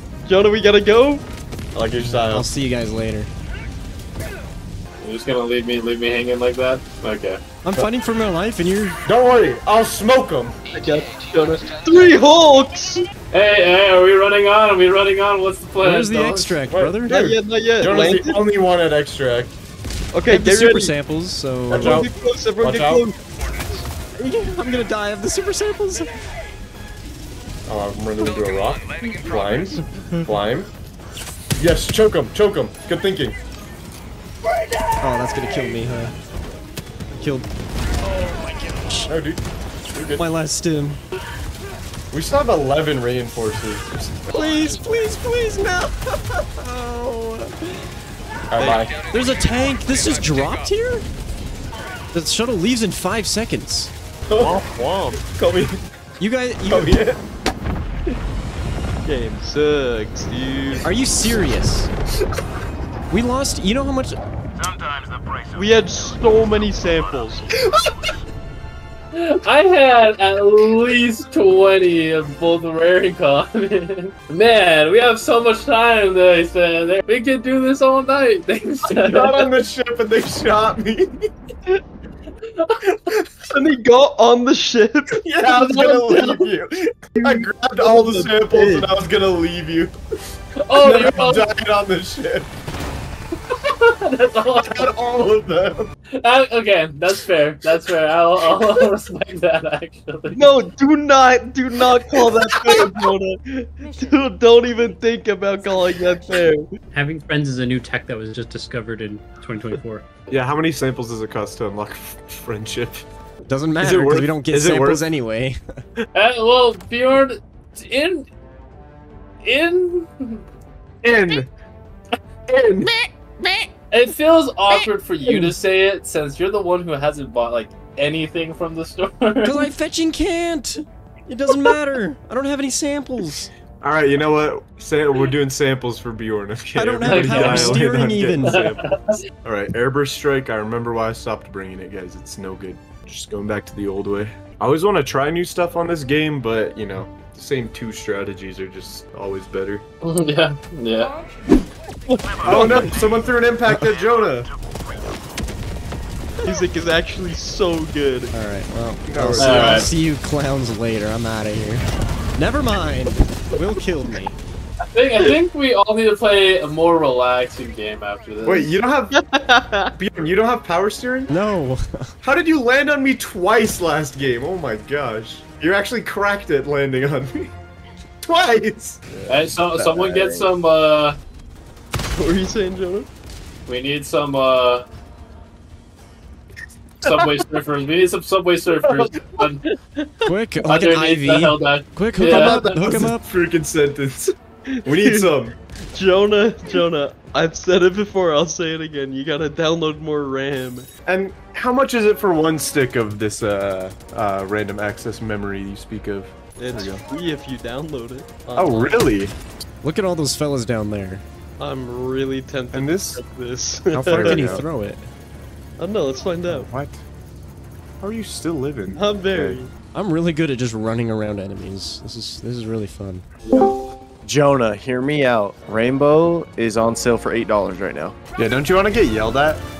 Jonah, we gotta go. I like your style. I'll see you guys later. You're just gonna leave me leave me hanging like that? Okay. I'm fighting for my life, and you're. Don't worry, I'll smoke him. I got Jonah. Three Hulks! Hey, hey, are we running on? Are we running on? What's the plan? Where's the dog? extract, Wait, brother? Not yet, not yet. Jonas Landed. the only one at extract. I Okay, have the get super ready. samples, so. Watch uh, Everyone out. get close, everyone Watch get out. close. I'm gonna die. of the super samples. Oh, I'm running into a rock. Climb. Climb. Yes, choke him, choke him. Good thinking. Oh, that's gonna kill me, huh? Killed No, dude. You're good. my last stim. We still have 11 reinforcers. Please, please, please, no! Oh. Alright, bye. There's a tank. This just dropped here. The shuttle leaves in five seconds. Womp womp. Call me, You guys, call me you. Game sucks, dude. are you serious? We lost. You know how much? Sometimes the price. We had so many samples. I had at least 20 of both rare and common. Man, we have so much time, they said. We can do this all night, they said. got on the ship and they shot me. And he got on the ship. yeah, I was gonna leave you. I grabbed all the samples and I was gonna leave you. Oh, you're then I all, died on the ship. that's all. I had all of them. Uh, okay, that's fair. That's fair. I'll, I'll respect that, actually. No, do not, do not call that fair, Jonah. Dude, don't even think about calling that fair. Having friends is a new tech that was just discovered in 2024. Yeah, how many samples does it cost to unlock friendship? Doesn't it matter because worth- we don't get is samples worth- anyway. Uh, well, Bjorn, in. In. In. In. It feels awkward for you to say it since you're the one who hasn't bought, like, anything from the store. Because I fetching can't. It doesn't matter. I don't have any samples. All right, you know what? Say we're doing samples for Bjorn. Okay, I don't have everybody power dial in steering on even. samples. All right, airburst strike. I remember why I stopped bringing it, guys. It's no good. Just going back to the old way. I always want to try new stuff on this game, but you know, the same two strategies are just always better. yeah, yeah. Oh no! Someone threw an impact at Jonah. Music is actually so good. All right. Well, I'll see, All I'll see you clowns later. I'm out of here. Never mind. Will killed me. I think, I think we all need to play a more relaxing game after this. Wait, you don't have Bjorn? You don't have power steering? No. How did you land on me twice last game? Oh my gosh! You're actually cracked it landing on me. Twice! Hey, so, someone get some, uh, What were you saying, Jonah? we need some, uh, Subway surfers. We need some Subway surfers. Un- Quick, like an underneath the IV. Quick, hook Yeah. him up. Hook him a up. freaking sentence. We need some. Jonah, Jonah, I've said it before, I'll say it again. You gotta download more RAM. And how much is it for one stick of this uh, uh, random access memory you speak of? It's There you free if you download it. Oh, really? Look at all those fellas down there. I'm really tempted And this? to this. How far can you throw it? I don't know, let's find out. What? How are you still living? I'm very. Okay. I'm really good at just running around enemies. This is this is really fun. Jonah, hear me out. Rainbow is on sale for eight dollars right now. Yeah, don't you want to get yelled at?